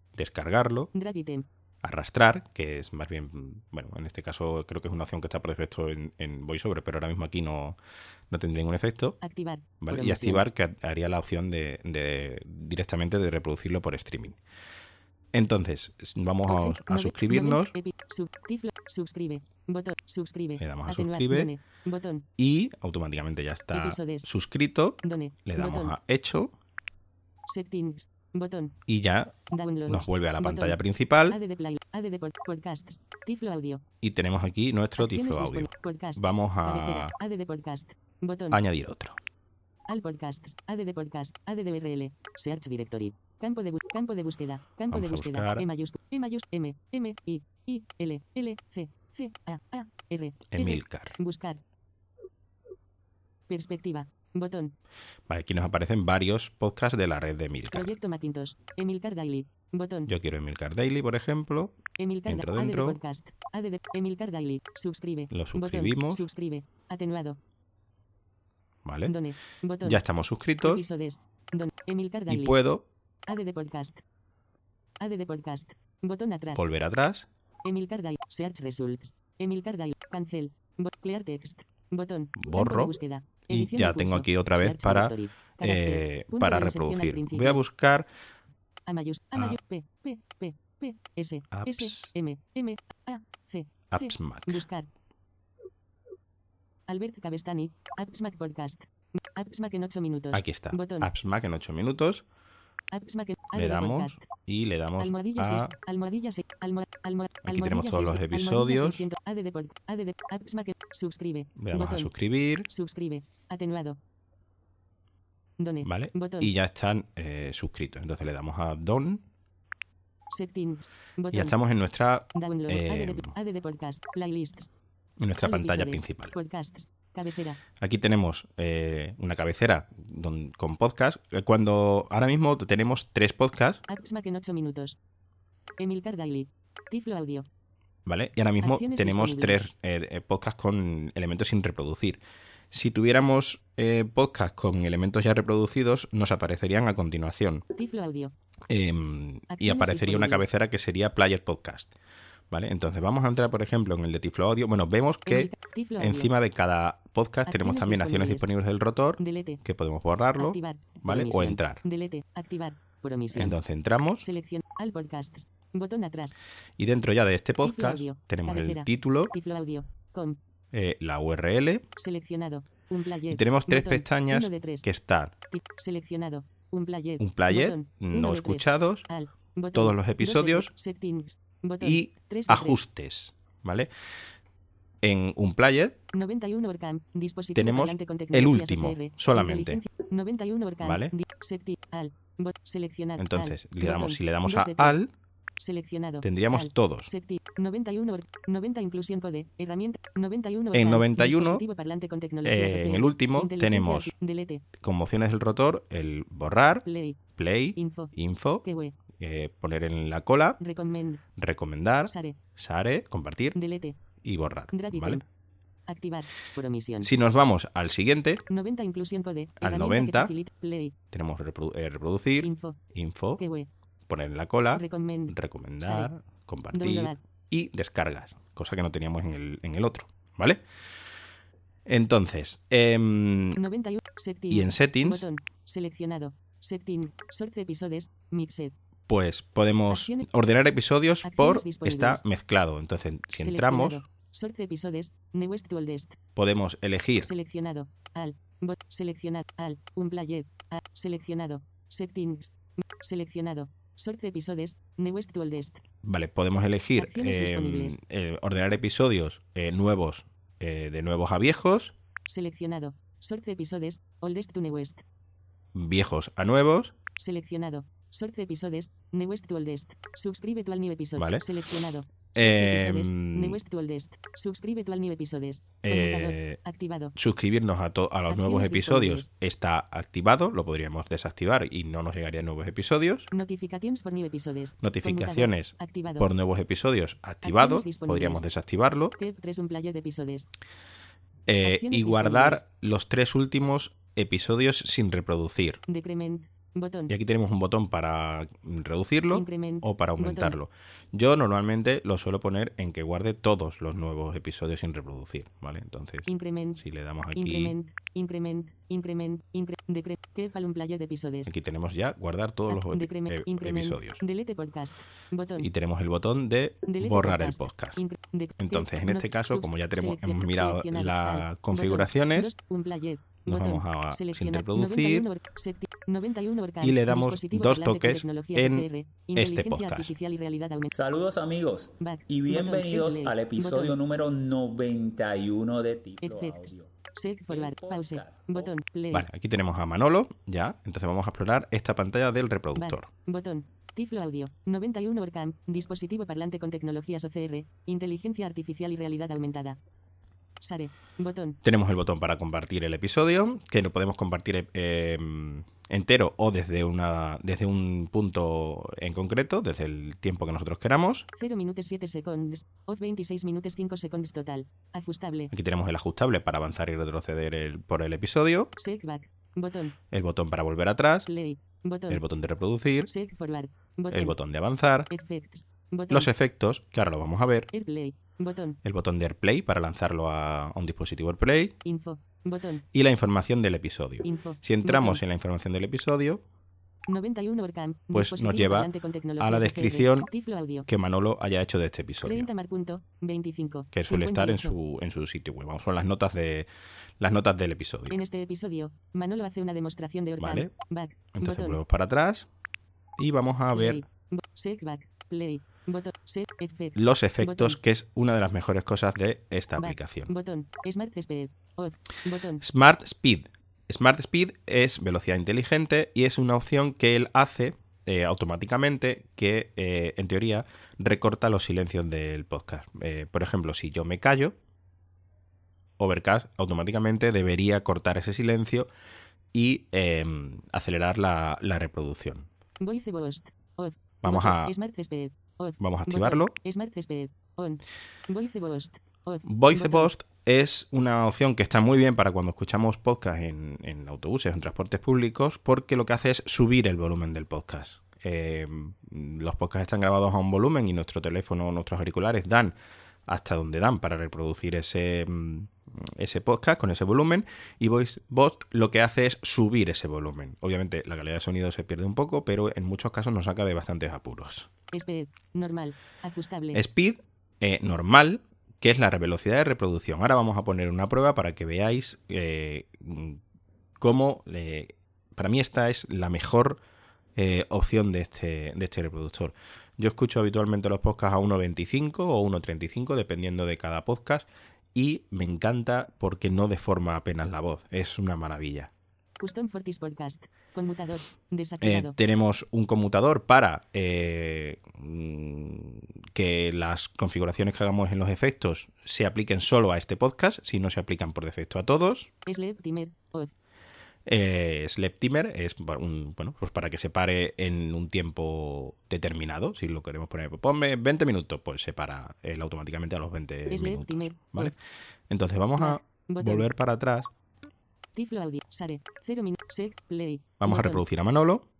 descargarlo. Arrastrar, que es más bien, bueno, en este caso creo que es una opción que está por defecto en, en VoiceOver, pero ahora mismo aquí no, no tendría ningún efecto. Activar. ¿vale? Y activar, que haría la opción de, de- directamente de reproducirlo por streaming. Entonces, vamos a- suscribirnos suscribe. Botón. Suscribe. Le damos a Atenuar. suscribe. Done. Botón. y automáticamente ya está suscrito. Done. Le damos Botón. a hecho Settings. Botón. y ya Downloads. nos vuelve a la Botón. pantalla principal ADD Play. ADD pod- Podcasts. Tiflo audio. y tenemos aquí nuestro Acciones tiflo audio. Podcasts. Vamos a-. ADD Podcast. Botón. Añadir otro. Al Podcasts. ADD Podcast. ADD URL. Search Directory. Campo de, campo de búsqueda. Campo Vamos de búsqueda. buscar. E mayúscula. E mayúscula. M. M. I. I. L. L. C. C. A. A. R. Emilcar. Buscar. Perspectiva. Botón. Vale, aquí nos aparecen varios podcasts de la red de Emilcar. Proyecto Macintosh. Emilcar Daily. Botón. Yo quiero Emilcar Daily, por ejemplo. Emilcar entro ADD dentro. Podcast. ADD Emilcar Daily. Suscribe. Lo Botón. suscribimos. Suscribe. Atenuado. ¿Vale? Done. Botón. Ya estamos suscritos Episodios. Don. Emilcar y Daily. puedo ADD Podcast. ADD Podcast. Botón atrás. volver atrás Emilcar Daily. Search Results. Emilcar Daily. Cancel. Bo- clear Text. Botón. Borro. búsqueda. Y ya en tengo aquí otra vez para, eh, para reproducir. Voy a buscar Apps. S, M, M, A, C, Apps Mac. buscar. Albert Cabestani, Apps Mac Podcast. Apps Mac en 8 minutos. Aquí está. Botón. Apps Mac en 8 minutos. Apps Mac en Le damos y le damos Almohadilla 6, a almohadilla 6, almo, almo, Aquí tenemos todos los 600, episodios. almohadilla 600, ADD Podcast, ADD, Apps Mac en- suscribe. le damos a suscribir. Suscribe. Atenuado. ¿Vale? Botón. Y ya están eh, suscritos. Entonces le damos a Don y ya estamos en nuestra, Download. eh, en nuestra All pantalla principal. Cabecera. Aquí tenemos eh, una cabecera don- con podcast. Eh, Cuando ahora mismo tenemos tres podcasts, en 8 minutos. Emilcar Daily. Tiflo Audio. ¿vale? Y ahora mismo Acciones tenemos tres eh, podcasts con elementos sin reproducir. Si tuviéramos eh, podcasts con elementos ya reproducidos, nos aparecerían a continuación. Tiflo Audio. Em, y aparecería una cabecera que sería Player Podcast. ¿Vale? Entonces vamos a entrar, por ejemplo, en el de Tiflo Audio. Bueno, vemos que encima de cada podcast tenemos también acciones disponibles. del rotor, Delete. que podemos borrarlo, Activar. ¿vale? O entrar. Delete. Activar. Entonces entramos. Al Podcasts. Botón atrás. y dentro ya de este podcast Audio. tenemos Cabecera. el título, Tiflo Audio. Com. eh, la URL Seleccionado. Un player. y tenemos tres Botón. pestañas tres. que están. Seleccionado. Un player. un player, Botón. Uno no escuchados Al. Botón. todos los episodios. Settings. Botón. y ajustes, ¿vale? En un player 91 Orcam, dispositivo Tenemos con el último, solamente. inteligencia- 91 Orcam, ¿Vale? al, bot, seleccionar, Entonces, al, le damos, botón, si le damos a al, seleccionado, tendríamos al, todos. seti- 91 Orc- 90 inclusión code, herramienta, 91 En Orcam, 91, dispositivo parlante con eh, en el último tenemos delete, Con mociones del rotor, el borrar, play, play, info, info, eh, poner en la cola, recomendar, Sare. share, compartir Delete. y borrar. Activar. Por omisión. Si nos vamos al siguiente, 90 inclusión code. Al herramienta 90. que facilita- Play. tenemos reprodu- eh, reproducir, Info. poner en la cola, recomendar, compartir Download. y descargas, cosa que no teníamos en el, en el otro, ¿vale? Entonces, em, 91. Setting. y en settings, Botón. Seleccionado. Setting. Sort episodes. Mixed. Pues podemos ordenar episodios por está mezclado. Entonces, si entramos, podemos elegir Seleccionado. Al. Bot. Seleccionado. Al. Un player. A. Seleccionado. Settings. Seleccionado. Sort episodes. Newest to oldest. Vale, podemos elegir eh, eh, ordenar episodios eh, nuevos de nuevos a viejos, Seleccionado. Sort episodes. Oldest to newest. viejos a nuevos, Seleccionado. Sort episodes. Newest to oldest. Suscribe to al new episode. Vale. Seleccionado. Episodes. Newest to oldest. To al new episodes. Eh, Activado. suscribirnos a, to- a los Acciones nuevos episodios disponibles. está activado, lo podríamos desactivar y no nos llegarían nuevos episodios. Notifications for new episodes. Notificaciones. Activado. por nuevos episodios activado, podríamos desactivarlo. 3 un player de episodios. eh, y guardar los tres últimos episodios sin reproducir. Decrement. Botón. Y aquí tenemos un botón para reducirlo Increment. o para Botón. aumentarlo. Yo normalmente lo suelo poner en que guarde todos los nuevos episodios sin reproducir, ¿vale? Entonces, Increment. si le damos aquí, Increment. Increment. Increment. De episodios. aquí tenemos ya guardar todos los Decrement. eh, Increment. episodios. Delete podcast. Botón. Y tenemos el botón de Delete borrar el podcast. Incre- de- Entonces, en este caso, como ya tenemos, hemos mirado las configuraciones. Dos. Nos Botón. vamos a reproducir 91 or- seti- 91 Orcam. y le damos dos toques en inteligencia podcast. artificial y realidad aumentada. Saludos amigos Back. y bienvenidos al episodio Botón. número 91 de Tiflo. Audio. Sec forward. El Pause. podcast. Botón. Play. Vale, aquí tenemos a Manolo, ya. Entonces vamos a explorar esta pantalla del reproductor. Back. Botón. Tiflo Audio. 91 Orcam. Dispositivo parlante con tecnologías OCR. Inteligencia artificial y realidad aumentada. Sare. Botón. Tenemos el botón para compartir el episodio, que lo podemos compartir eh, entero o desde, una, desde un punto en concreto, desde el tiempo que nosotros queramos. 0 minutos 7 seconds. Off 26 minutos 5 seconds total. Ajustable. Aquí tenemos el ajustable para avanzar y retroceder el- por el episodio, Sec back. Botón. el botón para volver atrás, Play. Botón. el botón de reproducir. Botón. el botón de avanzar, Effects. Los efectos, que ahora lo vamos a ver, Airplay. Botón. el botón de AirPlay para lanzarlo a, un dispositivo AirPlay Info. Botón. y la información del episodio. Info. Si entramos Botón. en la información del episodio, 91 Orcam. Pues nos lleva a la descripción Audio. que Manolo haya hecho de este episodio. 30 mar punto. 25. que suele estar en 58. su, en su sitio web. Vamos con las notas de las notas del episodio. En este episodio, Manolo hace una demostración de Orcam. Vale. Back. Entonces volvemos para atrás y vamos a ver Play. Back. Play. Los efectos, que es una de las mejores cosas de esta aplicación. Smart Speed. Smart Speed. Es velocidad inteligente y es una opción que él hace eh, automáticamente que, eh, en teoría, recorta los silencios del podcast. Eh, por ejemplo, si yo me callo, Overcast automáticamente debería cortar ese silencio y eh, acelerar la, la reproducción. Vamos a-. Vamos a activarlo. Voice. Post es una opción que está muy bien para cuando escuchamos podcast en, en autobuses, en transportes públicos, porque lo que hace es subir el volumen del podcast. Eh, los podcasts están grabados a un volumen y nuestro teléfono, nuestros auriculares dan hasta donde dan para reproducir ese, mm, ese podcast con ese volumen y VoiceBot lo que hace es subir ese volumen. Obviamente la calidad de sonido se pierde un poco, pero en muchos casos nos saca de bastantes apuros. Speed. Normal. Ajustable. Speed eh, normal, que es la velocidad de reproducción. Ahora vamos a poner una prueba para que veáis eh, cómo, eh, para mí esta es la mejor opción de este, de este reproductor. Yo escucho habitualmente los podcasts a 1.25 o 1.35, dependiendo de cada podcast, y me encanta porque no deforma apenas la voz. Es una maravilla. Custom Fortis Podcast. Conmutador. Eh, Desactivado. tenemos un conmutador para eh, mm, que las configuraciones que hagamos en los efectos se apliquen solo a este podcast, si no se aplican por defecto a todos. Sleep Timer. Off. Eh, Sleep Timer es un- bueno, pues para que se pare en un tiempo determinado. Si lo queremos poner, pues ponme 20 minutos, pues se para él automáticamente a los 20 Sleep minutos. Timer. ¿Vale? off. Entonces vamos a Botón. volver para atrás. Tiflo audio. Sare. 0 min. Sec. Play. Vamos a reproducir a Manolo.